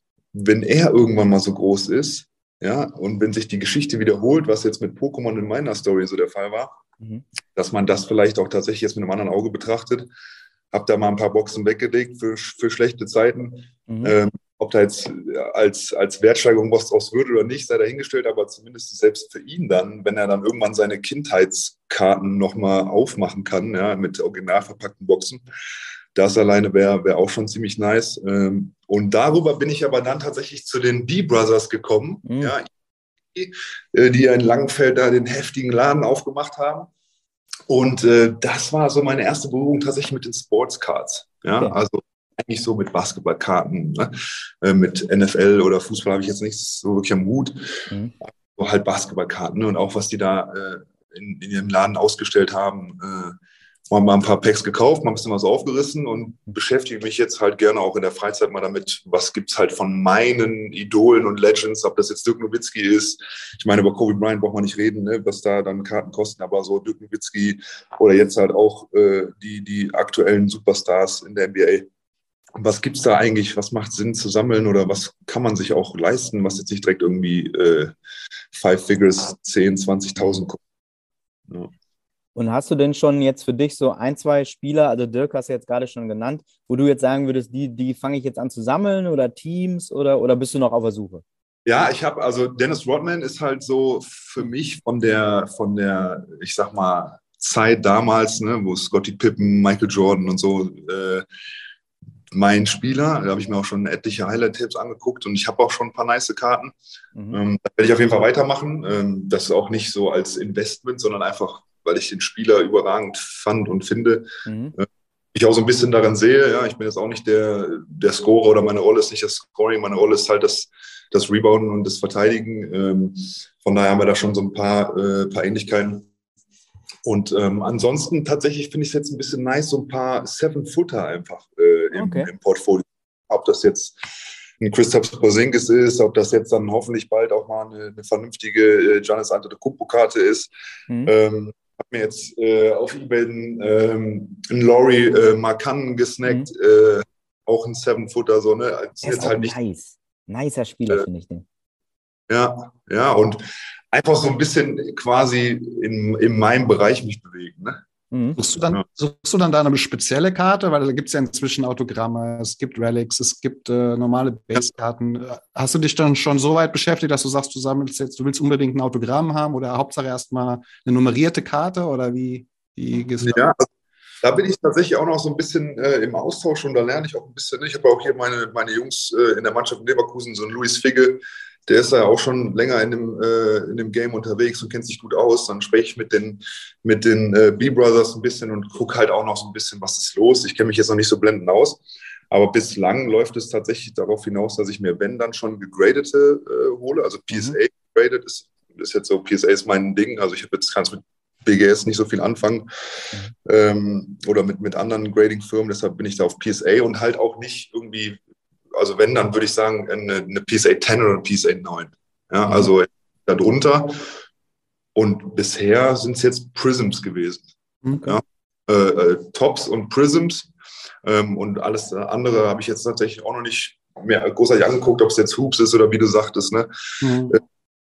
wenn er irgendwann mal so groß ist, ja, und wenn sich die Geschichte wiederholt, was jetzt mit Pokémon in meiner Story so der Fall war, Mhm. dass man das vielleicht auch tatsächlich jetzt mit einem anderen Auge betrachtet. Hab da mal ein paar Boxen weggelegt für, für schlechte Zeiten. Mhm. Ähm, ob da jetzt äh, als, als Wertsteigerung was draus wird oder nicht, sei dahingestellt, aber zumindest selbst für ihn dann, wenn er dann irgendwann seine Kindheitskarten nochmal aufmachen kann, ja, mit original verpackten Boxen, das alleine wäre wär auch schon ziemlich nice. Ähm, und darüber bin ich aber dann tatsächlich zu den B-Brothers gekommen, Mhm. ja, äh, die ja in Langenfeld da den heftigen Laden aufgemacht haben. Und äh, das war so meine erste Berührung tatsächlich mit den Sportscards. Ja, Okay. also eigentlich so mit Basketballkarten, ne? äh, mit NFL oder Fußball habe ich jetzt nichts so wirklich am Hut. Mhm. So halt Basketballkarten ne? und auch was die da äh, in, in ihrem Laden ausgestellt haben. Äh, mal, mal ein paar Packs gekauft, mal ein bisschen was aufgerissen und beschäftige mich jetzt halt gerne auch in der Freizeit mal damit, was gibt's halt von meinen Idolen und Legends, ob das jetzt Dirk Nowitzki ist. Ich meine, über Kobe Bryant braucht man nicht reden, ne, was da dann Karten kosten, aber so Dirk Nowitzki oder jetzt halt auch äh, die, die aktuellen Superstars in der NBA. Was gibt's da eigentlich? Was macht Sinn zu sammeln oder was kann man sich auch leisten, was jetzt nicht direkt irgendwie äh, Five Figures, 10, 20.000 kostet? Ja. Und hast du denn schon jetzt für dich so ein, zwei Spieler, also Dirk hast du jetzt gerade schon genannt, wo du jetzt sagen würdest, die, die fange ich jetzt an zu sammeln oder Teams oder, oder bist du noch auf der Suche? Ja, ich habe, also Dennis Rodman ist halt so für mich von der, von der, ich sag mal, Zeit damals, ne, wo Scotty Pippen, Michael Jordan und so, äh, mein Spieler. Da habe ich mir auch schon etliche Highlight-Tipps angeguckt und ich habe auch schon ein paar nice Karten. Mhm. Ähm, da werde ich auf jeden Fall weitermachen. Ähm, das auch nicht so als Investment, sondern einfach, weil ich den Spieler überragend fand und finde. Mhm. Äh, ich auch so ein bisschen daran sehe, ja, ich bin jetzt auch nicht der, der Scorer oder meine Rolle ist nicht das Scoring, meine Rolle ist halt das, das Rebounden und das Verteidigen. Ähm, von daher haben wir da schon so ein paar, äh, paar Ähnlichkeiten. Und ähm, ansonsten tatsächlich finde ich es jetzt ein bisschen nice, so ein paar Seven-Footer einfach äh, im, okay. im, Portfolio. Ob das jetzt ein Christoph Porzingis ist, ob das jetzt dann hoffentlich bald auch mal eine, eine vernünftige äh, Giannis Antetokounmpo-Karte ist. Mhm. Ähm, habe mir jetzt äh, auf Ebay einen, ähm, einen Laurie äh, Markan gesnackt, mhm. äh, auch ein Seven-Footer. So, ne? Das ist jetzt halt nicht, nice. Nicer Spieler, äh, finde ich den. Ja, ja, und einfach so ein bisschen quasi in, in meinem Bereich mich bewegen. Ne? Mhm. Suchst, du dann, suchst du dann da eine spezielle Karte? Weil da gibt es ja inzwischen Autogramme, es gibt Relics, es gibt äh, normale Basekarten. Hast du dich dann schon so weit beschäftigt, dass du sagst, du sammelst jetzt, du willst unbedingt ein Autogramm haben oder Hauptsache erstmal eine nummerierte Karte oder wie, wie gehst du Ja, da bin ich tatsächlich auch noch so ein bisschen äh, im Austausch und da lerne ich auch ein bisschen. Ich habe auch hier meine, meine Jungs äh, in der Mannschaft in Leverkusen, so ein Luis Figge, der ist ja auch schon länger in dem, äh, in dem Game unterwegs und kennt sich gut aus. Dann spreche ich mit den, mit den äh, B-Brothers ein bisschen und gucke halt auch noch so ein bisschen, was ist los. Ich kenne mich jetzt noch nicht so blendend aus. Aber bislang läuft es tatsächlich darauf hinaus, dass ich mir, wenn dann schon gegradete äh, hole, also PSA mhm. graded ist, ist jetzt so, PSA ist mein Ding. Also ich habe jetzt kannst mit BGS nicht so viel anfangen mhm. ähm, oder mit, mit anderen Grading-Firmen. Deshalb bin ich da auf PSA und halt auch nicht irgendwie also wenn, dann würde ich sagen, eine, eine PSA 10 oder eine PSA 9. Ja, mhm. also darunter. Und bisher sind es jetzt Prisms gewesen. Okay. Ja, äh, äh, Tops und Prisms. Ähm, und alles andere habe ich jetzt tatsächlich auch noch nicht mehr großartig angeguckt, ob es jetzt Hoops ist oder wie du sagtest, ne? Mhm. Äh,